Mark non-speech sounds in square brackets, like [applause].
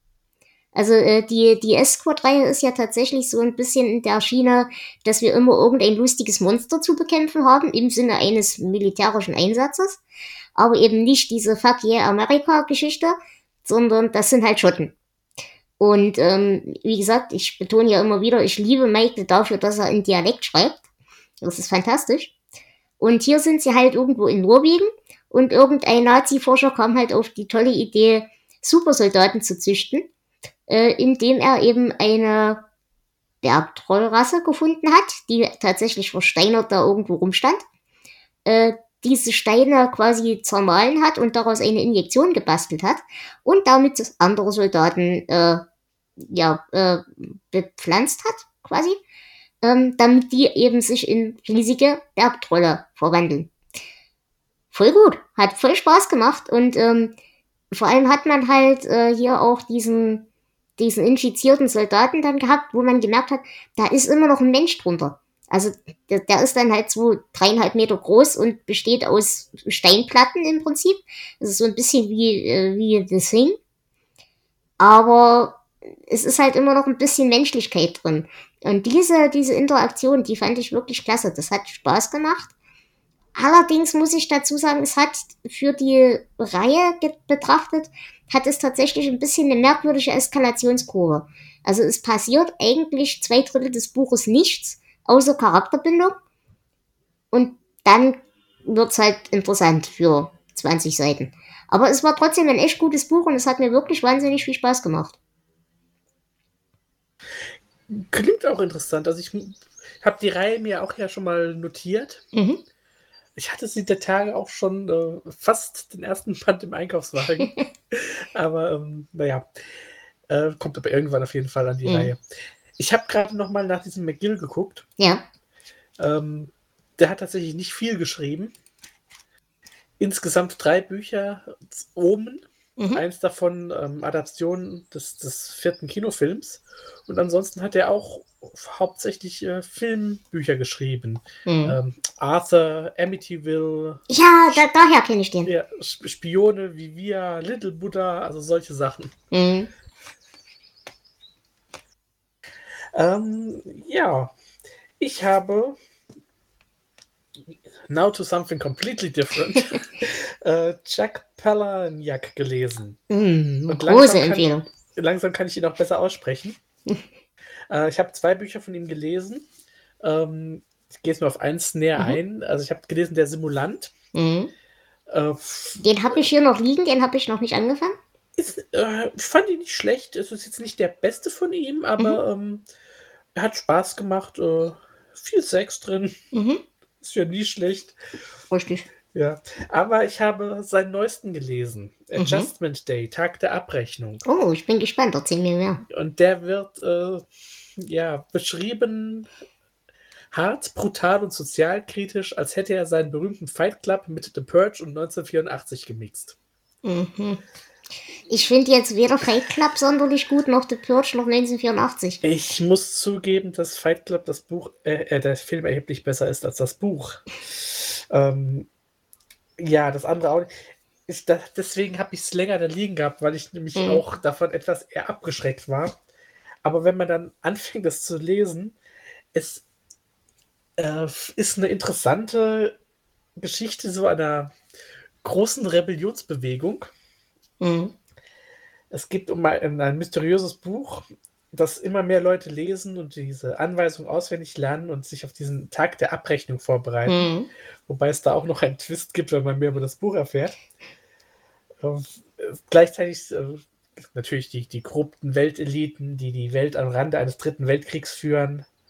Also äh, die, die S-Quad-Reihe ist ja tatsächlich so ein bisschen in der Schiene, dass wir immer irgendein lustiges Monster zu bekämpfen haben, im Sinne eines militärischen Einsatzes. Aber eben nicht diese Fuck yeah America-Geschichte, sondern das sind halt Schotten. Und ähm, wie gesagt, ich betone ja immer wieder, ich liebe Michael dafür, dass er in Dialekt schreibt. Das ist fantastisch. Und hier sind sie halt irgendwo in Norwegen und irgendein Nazi-Forscher kam halt auf die tolle Idee, Supersoldaten zu züchten äh, indem er eben eine Bergtrollrasse gefunden hat, die tatsächlich versteinert da irgendwo rumstand. Äh, diese Steine quasi zermahlen hat und daraus eine Injektion gebastelt hat und damit andere Soldaten äh, ja, äh, bepflanzt hat, quasi, ähm, damit die eben sich in riesige Bergtrolle verwandeln. Voll gut, hat voll Spaß gemacht und ähm, vor allem hat man halt äh, hier auch diesen diesen infizierten Soldaten dann gehabt, wo man gemerkt hat, da ist immer noch ein Mensch drunter. Also der, der ist dann halt so dreieinhalb Meter groß und besteht aus Steinplatten im Prinzip. Das ist so ein bisschen wie, äh, wie The Thing. Aber es ist halt immer noch ein bisschen Menschlichkeit drin. Und diese, diese Interaktion, die fand ich wirklich klasse. Das hat Spaß gemacht. Allerdings muss ich dazu sagen, es hat für die Reihe betrachtet, hat es tatsächlich ein bisschen eine merkwürdige Eskalationskurve. Also es passiert eigentlich zwei Drittel des Buches nichts, außer Charakterbindung. Und dann wird's halt interessant für 20 Seiten. Aber es war trotzdem ein echt gutes Buch und es hat mir wirklich wahnsinnig viel Spaß gemacht. Klingt auch interessant. Also ich habe die Reihe mir auch ja schon mal notiert. Mhm. Ich hatte sie der Tage auch schon äh, fast den ersten Band im Einkaufswagen. [laughs] aber ähm, naja, äh, kommt aber irgendwann auf jeden Fall an die mhm. Reihe. Ich habe gerade noch mal nach diesem McGill geguckt. Ja. Ähm, der hat tatsächlich nicht viel geschrieben. Insgesamt drei Bücher. Omen, Mhm. Eins davon ähm, Adaption des, des vierten Kinofilms. Und ansonsten hat er auch hauptsächlich äh, Filmbücher geschrieben. Mhm. Ähm, Arthur, Amityville. Ja, da, daher kenne ich den. Ja, Spione wie wir, Little Buddha, also solche Sachen. Mhm. Ähm, ja, ich habe now to something completely different. [laughs] äh, Jack Palahniuk gelesen. Mm, große langsam kann- Empfehlung. Langsam kann ich ihn auch besser aussprechen. [laughs] äh, ich habe zwei Bücher von ihm gelesen. Ähm, ich gehe jetzt nur auf eins näher Mhm. ein. Also ich habe gelesen Der Simulant. Mhm. Äh, Den habe ich hier noch liegen, den habe ich noch nicht angefangen. ist, äh, ich fand ihn nicht schlecht. Es ist jetzt nicht der beste von ihm, aber Mhm. ähm, er hat Spaß gemacht. Äh, viel Sex drin. Mhm. Ist ja nie schlecht. Richtig. Ja, aber ich habe seinen neuesten gelesen. Mhm. Adjustment Day, Tag der Abrechnung. Oh, ich bin gespannt. Erzähl mir mehr. Und der wird äh, ja beschrieben hart, brutal und sozialkritisch, als hätte er seinen berühmten Fight Club mit The Purge und 1984 gemixt. Mhm. Ich finde jetzt weder Fight Club sonderlich gut, noch The Purge, noch 1984. Ich muss zugeben, dass Fight Club das Buch, äh, äh, der Film erheblich besser ist als das Buch. Ähm, ja, das andere auch. Ich, da, deswegen habe ich es länger da liegen gehabt, weil ich nämlich Mhm. auch davon etwas eher abgeschreckt war. Aber wenn man dann [laughs] anfängt, das zu lesen, es äh, ist eine interessante Geschichte so einer großen Rebellionsbewegung. Mhm. Es geht um ein, ein mysteriöses Buch, das immer mehr Leute lesen und diese Anweisung auswendig lernen und sich auf diesen Tag der Abrechnung vorbereiten. Mhm. Wobei es da auch noch einen Twist gibt, wenn man mehr über das Buch erfährt. Ähm, äh, gleichzeitig äh, natürlich die, die korrupten Welteliten, die die Welt am Rande eines dritten Weltkriegs führen.